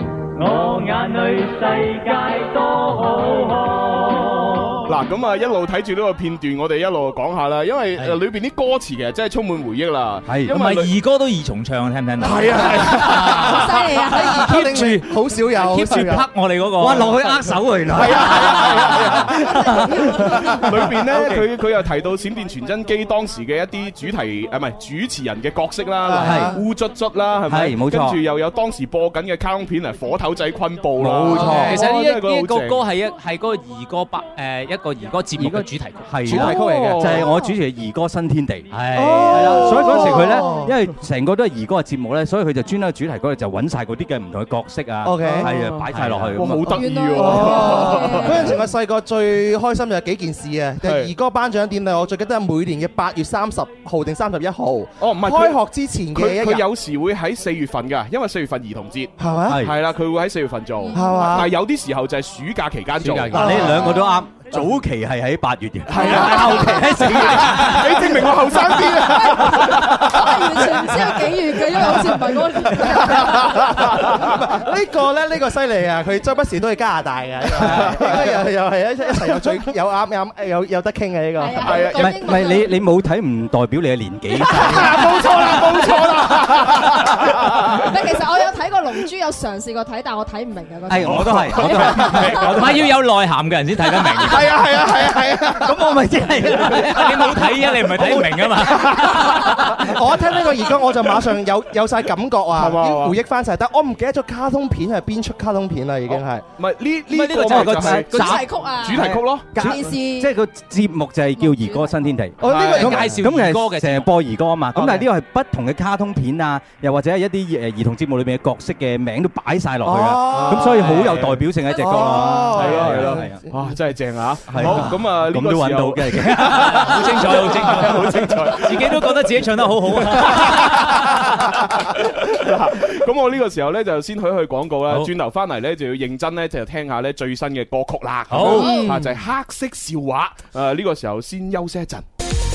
我眼裏世界多好看。嗱，咁啊一路睇住呢個片段，我哋一路講下啦，因為呃誒裏邊啲歌詞其實真係充滿回憶啦。係，因同埋為兒歌都二重唱，聽唔聽到？係啊，犀利啊！ keep 住好少有 keep 住拍我哋嗰個。哇落去握手啊原來係啊 裏邊 咧，佢佢又提到《閃電傳真機》當時嘅一啲主題，啊唔係主持人嘅角色啊啦，係烏卒卒啦，係咪？係冇錯跟住又有當時播緊嘅卡通片嚟《火頭仔昆布》啦。其實呢哦真係覺一得呢一好個正歌係一係嗰個兒歌百誒一個兒歌節目嘅主題曲，係主題曲嚟嘅，就係我主持嘅兒歌新天地，係哦係啦，所以嗰陣時佢咧，因為成個都係兒歌嘅節目咧，所以佢就專登主題嗰度就揾晒嗰啲嘅唔同嘅角色啊 OK 係啊，擺哦晒落去，哇好得意喎嗰陣時我細個最開心就係幾件事啊！就係兒歌頒獎典禮，我最記得係每年嘅八月三十號定三十一號，哦唔係佢開學之前嘅一佢日佢有時會喺四月份㗎，因為四月份兒童節係咪係啦，佢會喺四月份做，係嘛但係有啲時候就係暑假期間做。嗱，你兩個都啱。早期係喺八月嘅，係啊後期喺四月。你證明我後生啲啊！完全唔知有幾遠嘅，因為好似唔係嗰個年代。呢個咧，呢個犀利啊！佢周不時都去加拿大嘅，又又係一一齊有最有啱啱有有得傾嘅呢個，係唔係唔係，你你冇睇唔代表你嘅年紀。冇錯啦，冇錯唔係，其實我有睇過《龍珠》，有嘗試過睇，但我睇唔明嘅嗰陣。啊係我都係， 我 都係，唔係要有內涵嘅人先睇得明。係啊係啊係啊係啊！咁我咪即係你冇睇啊，你唔係睇唔 明啊嘛。 我一聽呢個兒歌我就馬上有有曬感覺啊，已經回憶翻晒。但我唔記得咗卡通片係邊出卡通片啦，已經係。唔係呢呢個就係個主題曲啊主題曲咯隔電視即係個節目就係叫兒歌新天地。哦呢個咁介紹咁兒歌嘅，成日播兒歌啊嘛。咁但係呢個係不同嘅卡通片啊，又或者係一啲誒兒童節目裏邊嘅角色嘅名都擺晒落去啊。咁所以好有代表性嘅一隻歌咯。係啊係咯咯係啊，哇真係正啊！好係啊咁啊，呢咁個都揾時到候 嘅，好精彩，好精彩，好精彩，自己都覺得自己唱得好好啊。 咁我呢個時候咧就先許去廣告啦，好轉頭翻嚟咧就要認真咧就聽下咧最新嘅歌曲啦。好咁樣啊就係黑色笑話。誒呢個時候先休息一陣。